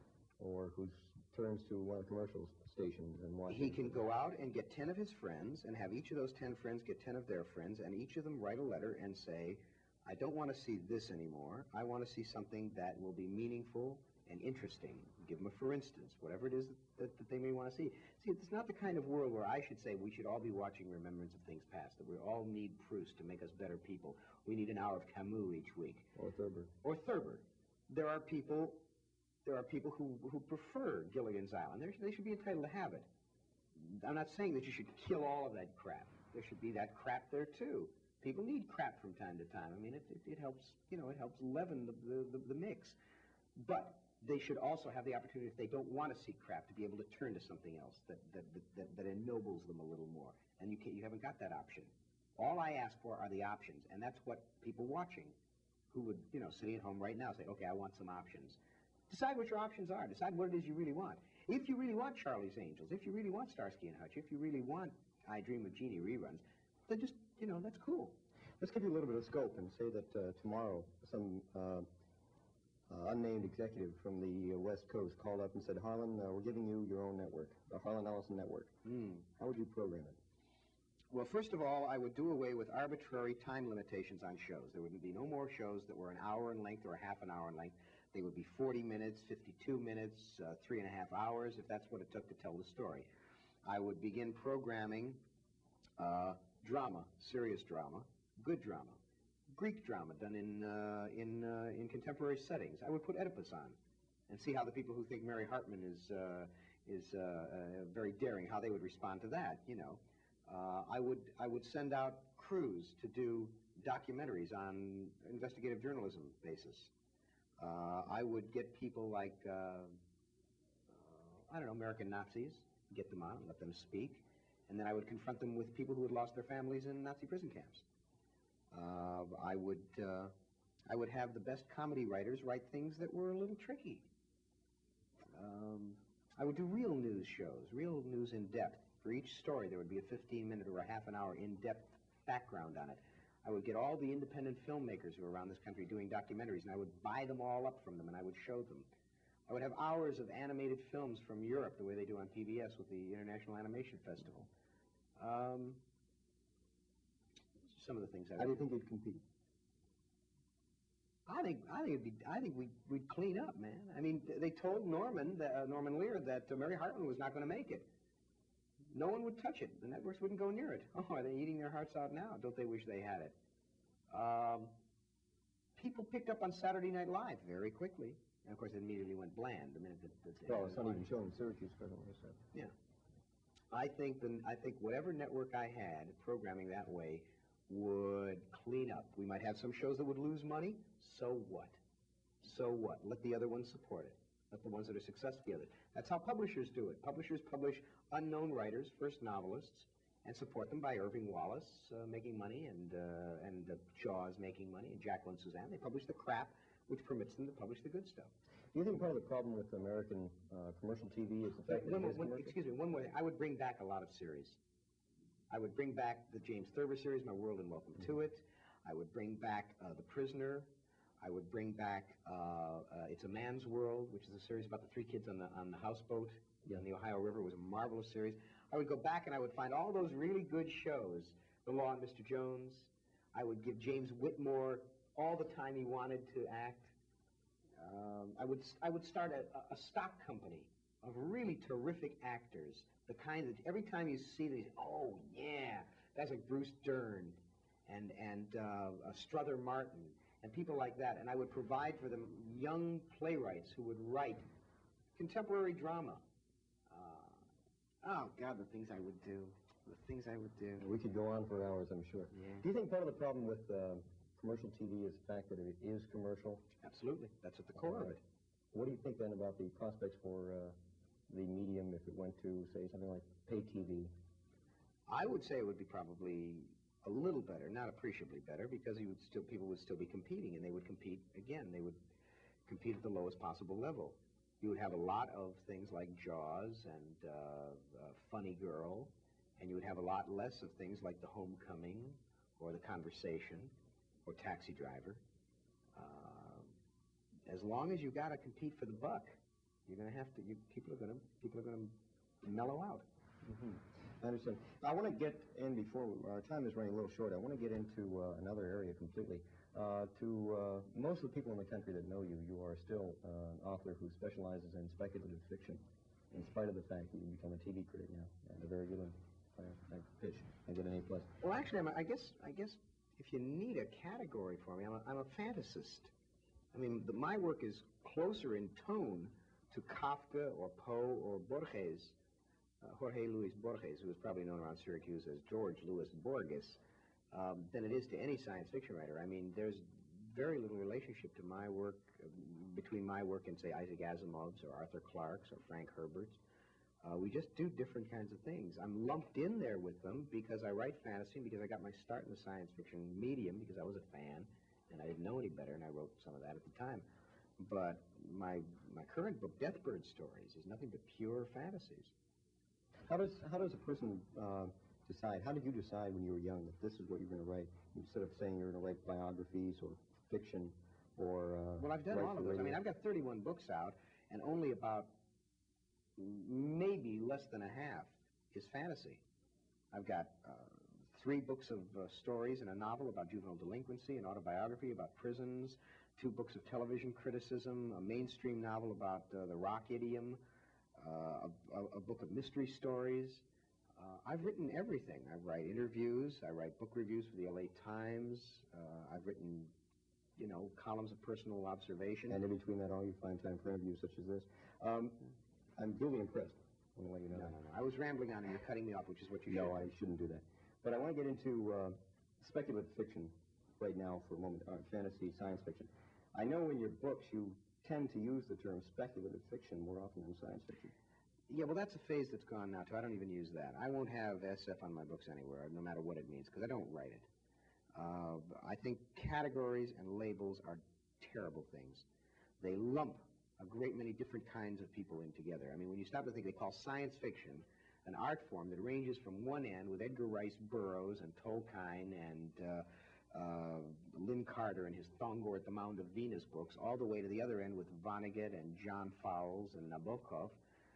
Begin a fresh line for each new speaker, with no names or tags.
or who turns to one of the commercial stations and watches.
He can go out and get 10 of his friends and have each of those 10 friends get 10 of their friends, and each of them write a letter and say, I don't want to see this anymore. I want to see something that will be meaningful and interesting. Give them a for instance, whatever it is that, that they may want to see. See, it's not the kind of world where I should say we should all be watching Remembrance of Things Past, that we all need Proust to make us better people. We need an hour of Camus each week.
Or Thurber.
Or Thurber. There are people there are people who, who prefer Gilligan's Island. They're, they should be entitled to have it. I'm not saying that you should kill all of that crap. There should be that crap there too. People need crap from time to time. I mean, it, it, it helps, you know, it helps leaven the, the, the, the mix. But they should also have the opportunity, if they don't want to see crap, to be able to turn to something else that, that, that, that ennobles them a little more. And you, can't, you haven't got that option. All I ask for are the options, and that's what people watching who would, you know, sitting at home right now say, okay, I want some options. Decide what your options are. Decide what it is you really want. If you really want Charlie's Angels, if you really want Starsky and Hutch, if you really want I Dream of Jeannie reruns, then just, you know, that's cool.
Let's give you a little bit of scope and say that uh, tomorrow some uh, uh, unnamed executive from the uh, West Coast called up and said, Harlan, uh, we're giving you your own network, the Harlan Ellison Network.
Mm.
How would you program it?
Well, first of all, I would do away with arbitrary time limitations on shows. There would be no more shows that were an hour in length or a half an hour in length. They would be 40 minutes, 52 minutes, uh, three and a half hours, if that's what it took to tell the story. I would begin programming uh, drama, serious drama, good drama. Greek drama done in uh, in uh, in contemporary settings. I would put Oedipus on, and see how the people who think Mary Hartman is uh, is uh, uh, very daring, how they would respond to that. You know, uh, I would I would send out crews to do documentaries on investigative journalism basis. I would get people like I don't know American Nazis, get them on, let them speak, and then I would confront them with people who had lost their families in Nazi prison camps. I would uh, I would have the best comedy writers write things that were a little tricky. Um, I would do real news shows, real news in depth. For each story, there would be a 15-minute or a half an hour in-depth background on it. I would get all the independent filmmakers who are around this country doing documentaries, and I would buy them all up from them, and I would show them. I would have hours of animated films from Europe, the way they do on PBS with the International Animation Festival. Um, some of the things I
How do you think you'd compete?
I think I think it'd be I think we we'd clean up, man. I mean, they told Norman that, uh, Norman Lear that uh, Mary Hartman was not going to make it. No one would touch it. The networks wouldn't go near it. Oh, are they eating their hearts out now? Don't they wish they had it? Um, people picked up on Saturday Night Live very quickly, and of course, it immediately went bland the minute that. that
well, it's not even Syracuse presently, so.
Yeah. I think the, I think whatever network I had programming that way would clean up. We might have some shows that would lose money. So what? So what? Let the other ones support it. Let the ones that are successful get it. That's how publishers do it. Publishers publish unknown writers, first novelists, and support them by Irving Wallace uh, making money and uh, and uh, Jaws making money and Jacqueline Susann. They publish the crap, which permits them to publish the good stuff.
Do you think part of the problem with American uh, commercial TV is the fact that
One one- excuse me, one more thing. I would bring back a lot of series. I would bring back the James Thurber series, My World and Welcome to It. I would bring back uh, The Prisoner. I would bring back uh, uh, It's a Man's World, which is a series about the three kids on the on the houseboat on the Ohio River. It was a marvelous series. I would go back and I would find all those really good shows. The Law and Mr. Jones. I would give James Whitmore all the time he wanted to act. Um, I would I would start a, a stock company of really terrific actors. The kind that every time you see these, oh yeah, guys like Bruce Dern and and uh, uh, Strother Martin and people like that. And I would provide for them young playwrights who would write contemporary drama. Uh, oh God, the things I would do, the things I would do.
We could go on for hours, I'm sure.
Yeah.
Do you think part of the problem with uh, commercial TV is the fact that it is commercial?
Absolutely, that's at the core of it.
What do you think then about the prospects for uh, the medium if it went to, say, something like pay TV?
I would say it would be probably a little better, not appreciably better, because you would still people would still be competing, and they would compete again. They would compete at the lowest possible level. You would have a lot of things like Jaws and uh, uh, Funny Girl, and you would have a lot less of things like The Homecoming or The Conversation or Taxi Driver. Uh, as long as you've got to compete for the buck, you're going to have to. You, people are going to people are going to mellow out.
I understand. I want to get in before our time is running a little short. I want to get into uh, another area completely. Uh, to uh, most of the people in the country that know you, you are still uh, an author who specializes in speculative fiction, in spite of the fact that you become a TV critic now, and a very good one. I pitch. I get an A plus.
Well, actually, I'm a, I guess I guess if you need a category for me, I'm a, I'm a fantasist. I mean, the, my work is closer in tone to Kafka or Poe or Borges, uh, Jorge Luis Borges, who is probably known around Syracuse as George Louis Borges, um, than it is to any science fiction writer. I mean, there's very little relationship to my work uh, between my work and say Isaac Asimov's or Arthur Clarke's or Frank Herbert's. Uh, we just do different kinds of things. I'm lumped in there with them because I write fantasy, because I got my start in the science fiction medium, because I was a fan, and I didn't know any better, and I wrote some of that at the time. But my my current book, Deathbird Stories, is nothing but pure fantasies.
How does how does a person uh, decide? How did you decide when you were young that this is what you're going to write instead of saying you're going to write biographies or fiction or? Uh,
Well, I've done all of those. I mean, I've got 31 books out, and only about maybe less than a half is fantasy. I've got uh, three books of uh, stories and a novel about juvenile delinquency, an autobiography about prisons, two books of television criticism, a mainstream novel about uh, the rock idiom, uh, a, a- a book of mystery stories. Uh, I've written everything. I write interviews. I write book reviews for the LA Times. Uh, I've written, you know, columns of personal observation.
And in between that all, you find time for interviews such as this. Um, I'm really impressed. I want to let you know
No, no, no. I was rambling on and you're cutting me off, which is what you should.
No, I shouldn't do that. But I want to get into uh, speculative fiction right now for a moment, uh, fantasy, science fiction. I know in your books you tend to use the term speculative fiction more often than science fiction.
Yeah, well, that's a phase that's gone now, too. I don't even use that. I won't have SF on my books anywhere, no matter what it means, because I don't write it. Uh, I think categories and labels are terrible things. They lump a great many different kinds of people in together. I mean, when you stop to think, they call science fiction an art form that ranges from one end with Edgar Rice Burroughs and Tolkien and uh, uh, Lin Carter and his Thongor at the Mound of Venus books, all the way to the other end with Vonnegut and John Fowles and Nabokov.